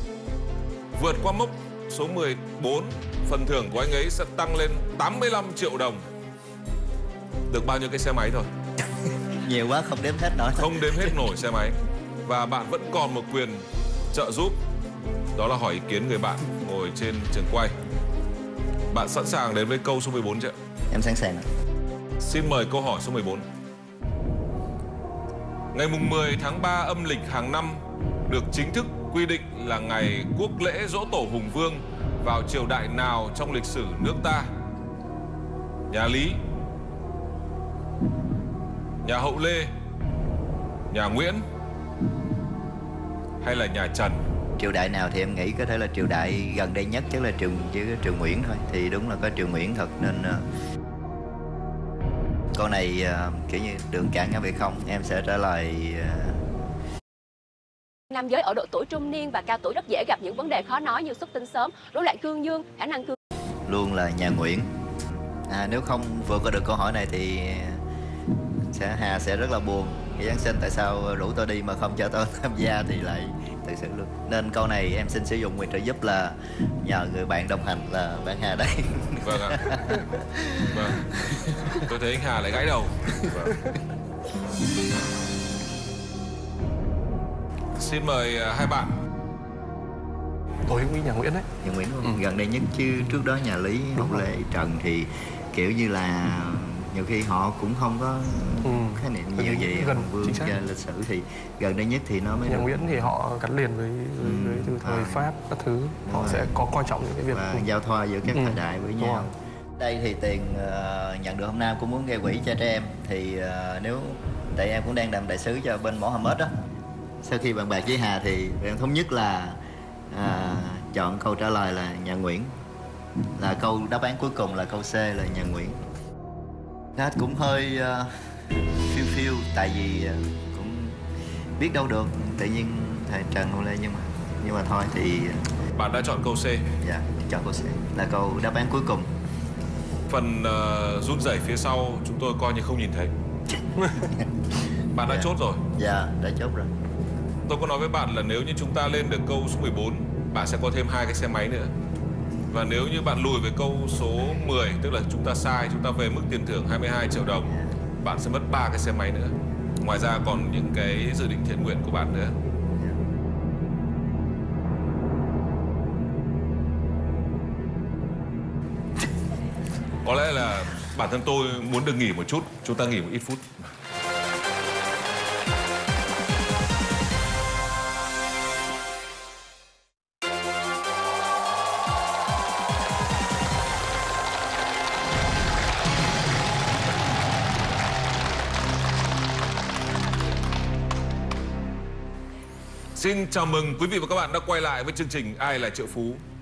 Vượt qua mốc số 14, phần thưởng của anh ấy sẽ tăng lên 85 triệu đồng. Được bao nhiêu cái xe máy thôi? Nhiều quá không đếm hết nổi Không đếm hết nổi xe máy. Và bạn vẫn còn một quyền trợ giúp. Đó là hỏi ý kiến người bạn ngồi trên trường quay. Bạn sẵn sàng đến với câu số 14 chưa? Em sẵn sàng ạ. Xin mời câu hỏi số 14. Ngày mùng 10 tháng 3 âm lịch hàng năm được chính thức quy định là ngày quốc lễ dỗ tổ Hùng Vương vào triều đại nào trong lịch sử nước ta? Nhà Lý, nhà Hậu Lê, nhà Nguyễn hay là nhà Trần? Triều đại nào thì em nghĩ có thể là triều đại gần đây nhất chắc là triều có triều Nguyễn thôi. Thì đúng là có triều Nguyễn thật nên ờ, câu này ờ, kiểu như đường cạn ngã về không? Em sẽ trả lời ờ, Nam giới ở độ tuổi trung niên và cao tuổi rất dễ gặp những vấn đề khó nói như xuất tinh sớm, rối loạn cương dương, khả năng cương luôn là nhà Nguyễn. À, nếu không vượt qua được câu hỏi này thì sẽ Hà sẽ rất là buồn. Giáng sinh tại sao rủ tôi đi mà không cho tôi tham gia thì lại thực sự luôn nên câu này em xin sử dụng quyền trợ giúp là nhờ người bạn đồng hành là bạn Hà đây Vâng ạ. Vâng. Tôi thấy anh Hà lại gãy đầu. Vâng. Xin mời à, hai bạn. Tôi nghĩ nhà Nguyễn đấy nhà Nguyễn luôn gần đây nhất chứ trước đó nhà Lý Hậu. Lê Trần thì kiểu như là nhiều khi họ cũng không có Ừ. khái niệm nhiều vậy gần, Hùng Vương chính lịch sử thì gần đây nhất thì nó mới Nhà được Nguyễn thì họ gắn liền với, với, Ừ, với từ thời à. Pháp các thứ Họ rồi. sẽ có coi trọng những cái việc và giao thoa giữa các Ừ, thời đại với đúng nhau rồi. đây thì tiền ờ, nhận được hôm nay cũng muốn gây quỹ cho trẻ em thì ờ, nếu tại em cũng đang làm đại sứ cho bên Mohammed đó sau khi bàn bạc với Hà thì em thống nhất là à, chọn câu trả lời là nhà Nguyễn là câu đáp án cuối cùng là câu C là nhà Nguyễn nó cũng hơi uh, phiêu phiêu tại vì ờ, cũng biết đâu được tự nhiên thầy Trần Hồng Lê nhưng mà nhưng mà thôi thì Bạn đã chọn câu C. dạ chọn câu C là câu đáp án cuối cùng Phần uh, rút rẩy phía sau chúng tôi coi như không nhìn thấy. Bạn đã Dạ. chốt rồi. dạ đã chốt rồi Tôi có nói với bạn là nếu như chúng ta lên được câu số 14, bạn sẽ có thêm hai cái xe máy nữa. Và nếu như bạn lùi về câu số 10, tức là chúng ta sai, chúng ta về mức tiền thưởng 22 triệu đồng, bạn sẽ mất ba cái xe máy nữa. Ngoài ra còn những cái dự định thiện nguyện của bạn nữa. Có lẽ là bản thân tôi muốn được nghỉ một chút, chúng ta nghỉ một ít phút. Xin chào mừng quý vị và các bạn đã quay lại với chương trình Ai là triệu phú.